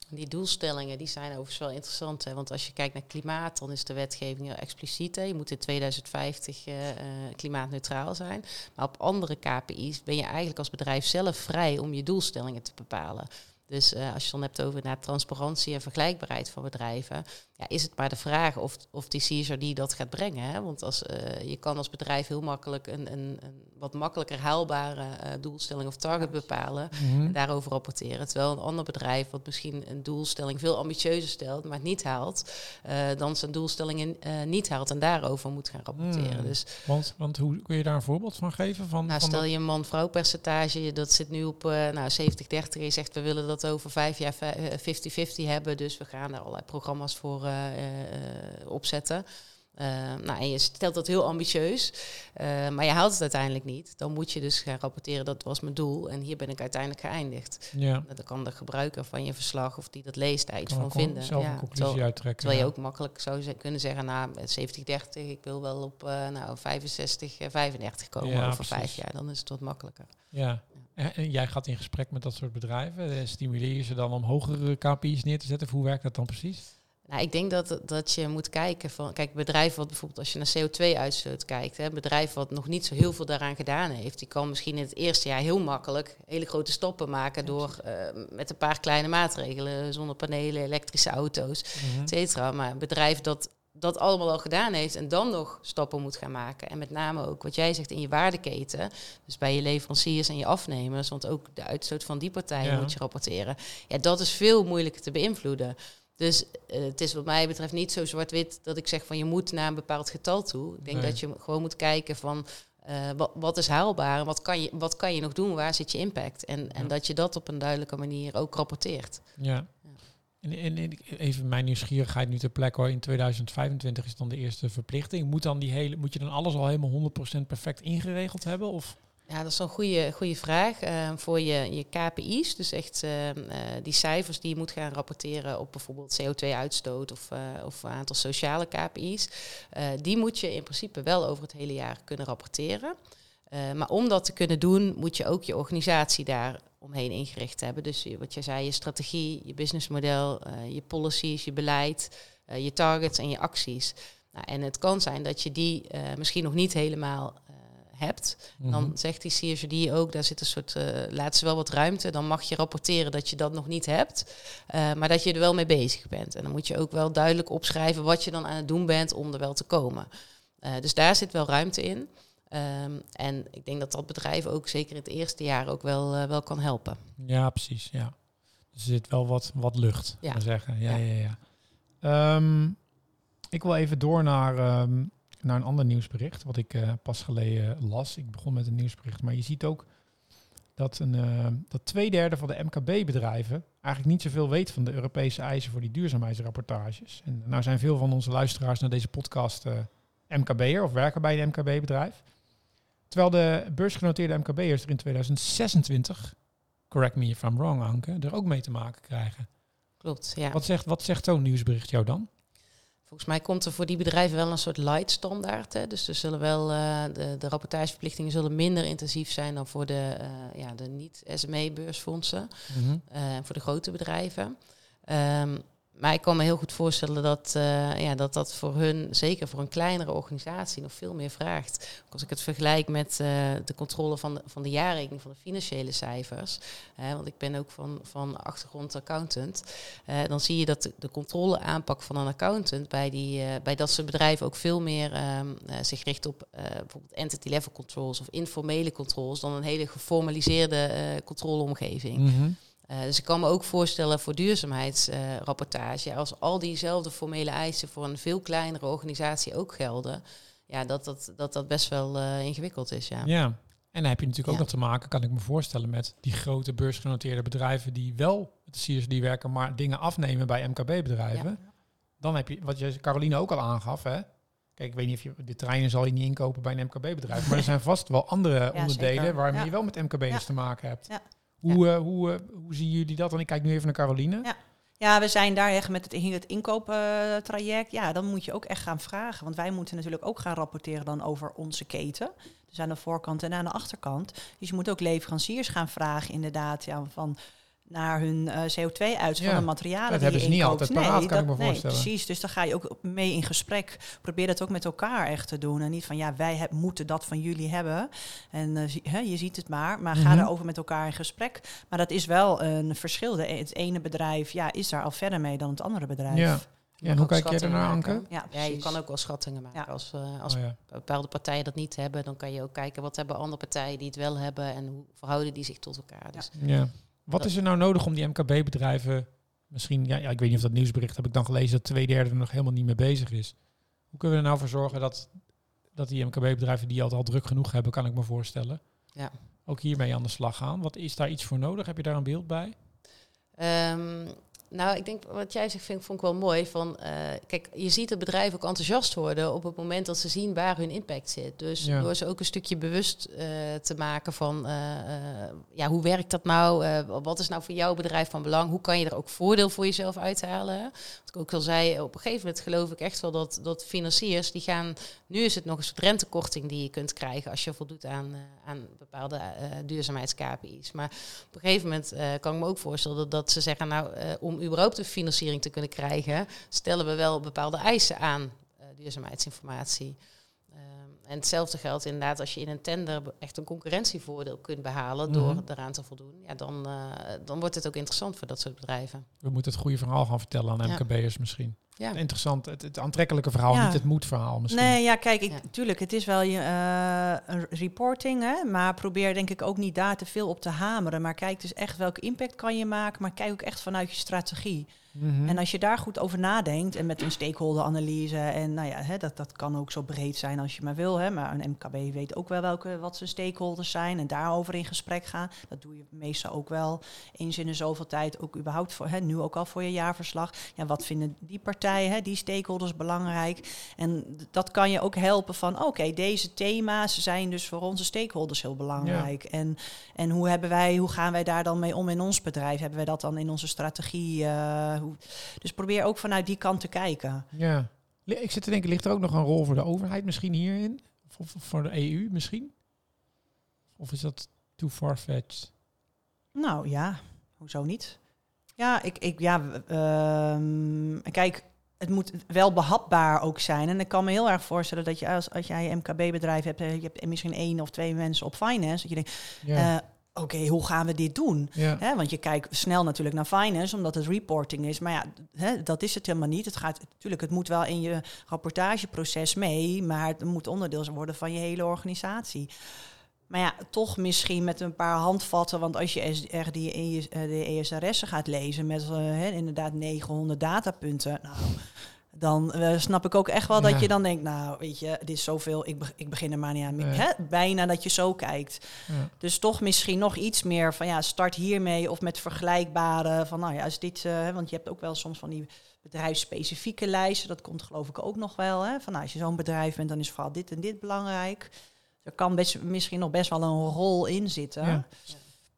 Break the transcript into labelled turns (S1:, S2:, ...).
S1: Die doelstellingen die zijn overigens wel interessant. Hè? Want als je kijkt naar klimaat, dan is de wetgeving heel expliciet. Hè? Je moet in 2050 uh, uh, klimaatneutraal zijn. Maar op andere KPI's ben je eigenlijk als bedrijf zelf vrij om je doelstellingen te bepalen. Dus uh, als je dan hebt over naar transparantie en vergelijkbaarheid van bedrijven, ja, is het maar de vraag of, of die CSRD dat gaat brengen. Hè? Want als, uh, je kan als bedrijf heel makkelijk een, een, een wat makkelijker haalbare uh, doelstelling of target bepalen mm en daarover rapporteren. Terwijl een ander bedrijf wat misschien een doelstelling veel ambitieuzer stelt, maar het niet haalt, dan zijn doelstellingen niet haalt en daarover moet gaan rapporteren. Mm. Dus,
S2: want, want hoe kun je daar een voorbeeld van geven? Van,
S1: nou,
S2: van
S1: stel je een man-vrouw percentage, dat zit nu op nou, 70-30. Je zegt we willen dat over vijf jaar 50-50 hebben, dus we gaan er allerlei programma's voor eh, eh, opzetten. Uh, nou, en je stelt dat heel ambitieus, uh, maar je haalt het uiteindelijk niet. Dan moet je dus gaan rapporteren, dat was mijn doel en hier ben ik uiteindelijk geïndigd. Ja. Nou, dan kan de gebruiker van je verslag of die dat leest daar iets van vinden.
S2: Zelf ja, een conclusie terwijl, uittrekken.
S1: Terwijl je ook makkelijk zou kunnen zeggen, nou 70, 30, ik wil wel op uh, nou, 65, 35 komen over precies. vijf jaar. Dan is het wat makkelijker.
S2: Ja. En jij gaat in gesprek met dat soort bedrijven. Stimuleer je ze dan om hogere KPI's neer te zetten? Of hoe werkt dat dan precies?
S1: Nou, ik denk dat, dat je moet kijken van, kijk, bedrijven wat bijvoorbeeld als je naar CO2-uitstoot kijkt, hè, bedrijf wat nog niet zo heel veel daaraan gedaan heeft, die kan misschien in het eerste jaar heel makkelijk hele grote stappen maken door uh, met een paar kleine maatregelen, zonnepanelen, elektrische auto's, mm et cetera. Maar een bedrijf dat dat allemaal al gedaan heeft en dan nog stappen moet gaan maken. En met name ook wat jij zegt in je waardeketen, dus bij je leveranciers en je afnemers, want ook de uitstoot van die partijen ja. moet je rapporteren. Ja, dat is veel moeilijker te beïnvloeden. Dus uh, het is wat mij betreft niet zo zwart-wit dat ik zeg van je moet naar een bepaald getal toe. Ik denk nee. dat je gewoon moet kijken van uh, wat, wat, is haalbaar en wat kan, je, wat kan je nog doen, waar zit je impact? En, ja. en dat je dat op een duidelijke manier ook rapporteert.
S2: Ja. En, en, even mijn nieuwsgierigheid nu ter plekke hoor. In 2025 is dan de eerste verplichting. Moet, dan die hele, moet je dan alles al helemaal 100% perfect ingeregeld hebben? Of?
S1: Ja, dat is een goede, goede vraag. Uh, voor je, je KPI's, dus echt uh, uh, die cijfers die je moet gaan rapporteren op bijvoorbeeld CO2-uitstoot of, of aantal sociale KPI's, die moet je in principe wel over het hele jaar kunnen rapporteren. maar om dat te kunnen doen, moet je ook je organisatie daar omheen ingericht hebben. Dus wat jij zei, je strategie, je businessmodel, je policies, je beleid, je targets en je acties. Nou, en het kan zijn dat je die eh, misschien nog niet helemaal eh, hebt. Dan
S2: Mhm.
S1: zegt die CSRD ook, daar zit een soort, eh laat ze wel wat ruimte. Dan mag je rapporteren dat je dat nog niet hebt, eh, maar dat je er wel mee bezig bent. En dan moet je ook wel duidelijk opschrijven wat je dan aan het doen bent om er wel te komen. Eh, dus daar zit wel ruimte in. Ehm, en ik denk dat dat bedrijf ook zeker in het eerste jaar ook wel, eh, wel kan helpen.
S2: Ja, precies. Ja. Dus er zit wel wat, wat lucht,
S1: Ja.
S2: ja. zeggen. Ja,
S1: Ja.
S2: ja, ja. Ehm, ik wil even door naar, ehm, naar een ander nieuwsbericht, wat ik eh, pas geleden las. Ik begon met een nieuwsbericht, maar je ziet ook dat, een, eh, dat twee derde van de MKB-bedrijven eigenlijk niet zoveel weet van de Europese eisen voor die duurzaamheidsrapportages. En nou zijn veel van onze luisteraars naar deze podcast MKB'er of werken bij een MKB-bedrijf. Terwijl de beursgenoteerde MKB'ers er in 2026 correct me if I'm wrong, Anke, er ook mee te maken krijgen.
S1: Klopt, ja.
S2: Wat zegt, wat zegt zo'n nieuwsbericht jou dan?
S1: Volgens mij komt er voor die bedrijven wel een soort light standaard. Hè? Dus er zullen wel eh, de, de rapportageverplichtingen zullen minder intensief zijn dan voor de, eh, ja, de niet-SME-beursfondsen. eh, en voor de grote bedrijven. Ehm, maar ik kan me heel goed voorstellen dat, eh, ja, dat dat voor hun, zeker voor een kleinere organisatie, nog veel meer vraagt. Als ik het vergelijk met eh, de controle van de, van de jaarrekening, van de financiële cijfers. hè, want ik ben ook van, van achtergrond accountant. eh, dan zie je dat de, controleaanpak van een accountant bij, die, bij dat soort bedrijven ook veel meer ehm, eh, zich richt op bijvoorbeeld entity level controls of informele controls dan een hele geformaliseerde controleomgeving.
S2: Mhm.
S1: Uh, dus ik kan me ook voorstellen voor duurzaamheidsrapportage, als al diezelfde formele eisen voor een veel kleinere organisatie ook gelden, ja, dat dat, dat, dat best wel uh, ingewikkeld is. Ja.
S2: ja, en dan heb je natuurlijk ook nog te maken, kan ik me voorstellen, met die grote beursgenoteerde bedrijven die wel met de CSD werken, maar dingen afnemen bij MKB-bedrijven. Dan heb je, wat je Caroline ook al aangaf, hè. Kijk, ik weet niet of je de treinen zal je niet inkopen bij een MKB-bedrijf, maar er zijn vast wel andere onderdelen waarmee je wel met MKB'ers te maken hebt.
S3: Ja.
S2: Hoe, eh, hoe, eh, hoe zien jullie dat? En ik kijk nu even naar Caroline.
S3: Ja. Ja, we zijn daar echt met het, het inkooptraject. Ja, dan moet je ook echt gaan vragen. Want wij moeten natuurlijk ook gaan rapporteren dan over onze keten. Dus aan de voorkant en aan de achterkant. Dus je moet ook leveranciers gaan vragen inderdaad ja, van naar hun eh, CO2-uitstoot
S2: Ja,
S3: van de materialen
S2: dat
S3: die
S2: hebben
S3: je
S2: ze niet
S3: inkoopt.
S2: altijd paraat, kan ik me
S3: nee,
S2: voorstellen.
S3: precies. Dus dan ga je ook mee in gesprek. Probeer dat ook met elkaar echt te doen. En niet van, ja, wij heb- moeten dat van jullie hebben. En eh, je ziet het maar. Maar ga
S2: Mhm.
S3: daarover met elkaar in gesprek. Maar dat is wel een verschil. De, het ene bedrijf ja, is daar al verder mee dan het andere bedrijf.
S2: Ja. Ja, en hoe kijk jij ernaar. Anke?
S3: Ja,
S1: Ja, je kan ook wel schattingen maken.
S3: Ja.
S1: Als, eh, als
S2: Oh, ja.
S1: bepaalde partijen dat niet hebben, dan kan je ook kijken wat hebben andere partijen die het wel hebben en hoe verhouden die zich tot elkaar. Dus
S2: Ja. Wat is er nou nodig om die MKB-bedrijven misschien, ja, ja, ik weet niet of dat nieuwsbericht heb ik dan gelezen dat twee derde er nog helemaal niet mee bezig is. Hoe kunnen we er nou voor zorgen dat, dat die MKB-bedrijven die altijd al druk genoeg hebben, kan ik me voorstellen,
S1: Ja.
S2: ook hiermee aan de slag gaan? Wat is daar iets voor nodig? Heb je daar een beeld bij?
S1: Ehm, nou, ik denk wat jij zegt, vind, vond ik wel mooi. Van, eh, kijk, je ziet het bedrijf ook enthousiast worden op het moment dat ze zien waar hun impact zit. Dus
S2: Ja.
S1: door ze ook een stukje bewust eh, te maken van, eh, ja, hoe werkt dat nou? Wat is nou voor jouw bedrijf van belang? Hoe kan je er ook voordeel voor jezelf uithalen? Wat ik ook al zei, op een gegeven moment geloof ik echt wel dat, dat financiers, die gaan, nu is het nog een soort rentekorting die je kunt krijgen als je voldoet aan, aan bepaalde duurzaamheids-KPI's. Maar op een gegeven moment kan ik me ook voorstellen dat, dat ze zeggen, nou, eh, om überhaupt een financiering te kunnen krijgen, stellen we wel bepaalde eisen aan eh, duurzaamheidsinformatie. Ehm, en hetzelfde geldt inderdaad als je in een tender echt een concurrentievoordeel kunt behalen door
S2: Mhm.
S1: eraan te voldoen. Ja, dan, eh, dan wordt het ook interessant voor dat soort bedrijven.
S2: We moeten het goede verhaal gaan vertellen aan
S1: Ja.
S2: MKB'ers misschien.
S1: Ja.
S2: Interessant, het, het aantrekkelijke verhaal,
S3: Ja.
S2: niet het moedverhaal misschien.
S3: Nee, ja, kijk, ik,
S1: Ja.
S3: tuurlijk, het is wel je, eh, een reporting, hè, maar probeer denk ik ook niet daar te veel op te hameren. Maar kijk dus echt welke impact kan je maken, maar kijk ook echt vanuit je strategie.
S2: Mhm.
S3: En als je daar goed over nadenkt en met een stakeholder-analyse, en nou ja, hè, dat, dat kan ook zo breed zijn als je maar wil, hè, maar een MKB weet ook wel welke, wat zijn stakeholders zijn en daarover in gesprek gaan. Dat doe je meestal ook wel eens in de zoveel tijd, ook überhaupt voor, hè, nu ook al voor je jaarverslag. Ja, wat vinden die partijen, hè, die stakeholders belangrijk? En dat kan je ook helpen van, oké, deze thema's zijn dus voor onze stakeholders heel belangrijk. En, en hoe, hebben wij, hoe gaan wij daar dan mee om in ons bedrijf? Hebben wij dat dan in onze strategie? eh, hoe, dus probeer ook vanuit die kant te kijken.
S2: Ja. Ik zit te denken, ligt er ook nog een rol voor de overheid misschien hierin? Of, voor de EU misschien? Of is dat too far-fetched?
S3: Nou ja, hoezo niet? Ja, ik, ik ja, ehm, kijk, het moet wel behapbaar ook zijn. En ik kan me heel erg voorstellen dat je als, als jij een MKB-bedrijf hebt, je hebt misschien één of twee mensen op finance, dat je denkt, ja oké, hoe gaan we dit doen? Ja. want je kijkt snel natuurlijk naar finance, omdat het reporting is. Maar ja, dat is het helemaal niet. Het gaat natuurlijk, het moet wel in je rapportageproces mee, maar het moet onderdeel worden van je hele organisatie. Maar ja, toch misschien met een paar handvatten. Want als je echt die, eh, de ESRS'en gaat lezen met uh, inderdaad 900 datapunten. Nou, dan uh, snap ik ook echt wel dat je dan denkt, nou weet je, dit is zoveel, ik, ik begin er maar niet aan. Hè? Bijna dat je zo kijkt. Ja. Dus toch misschien nog iets meer van ja, start hiermee of met vergelijkbare van nou ja, is dit, uh, want je hebt ook wel soms van die bedrijfsspecifieke lijsten, dat komt geloof ik ook nog wel. Hè? Van nou, als je zo'n bedrijf bent, dan is vooral dit en dit belangrijk. Er kan best, misschien nog best wel een rol in zitten. Ja.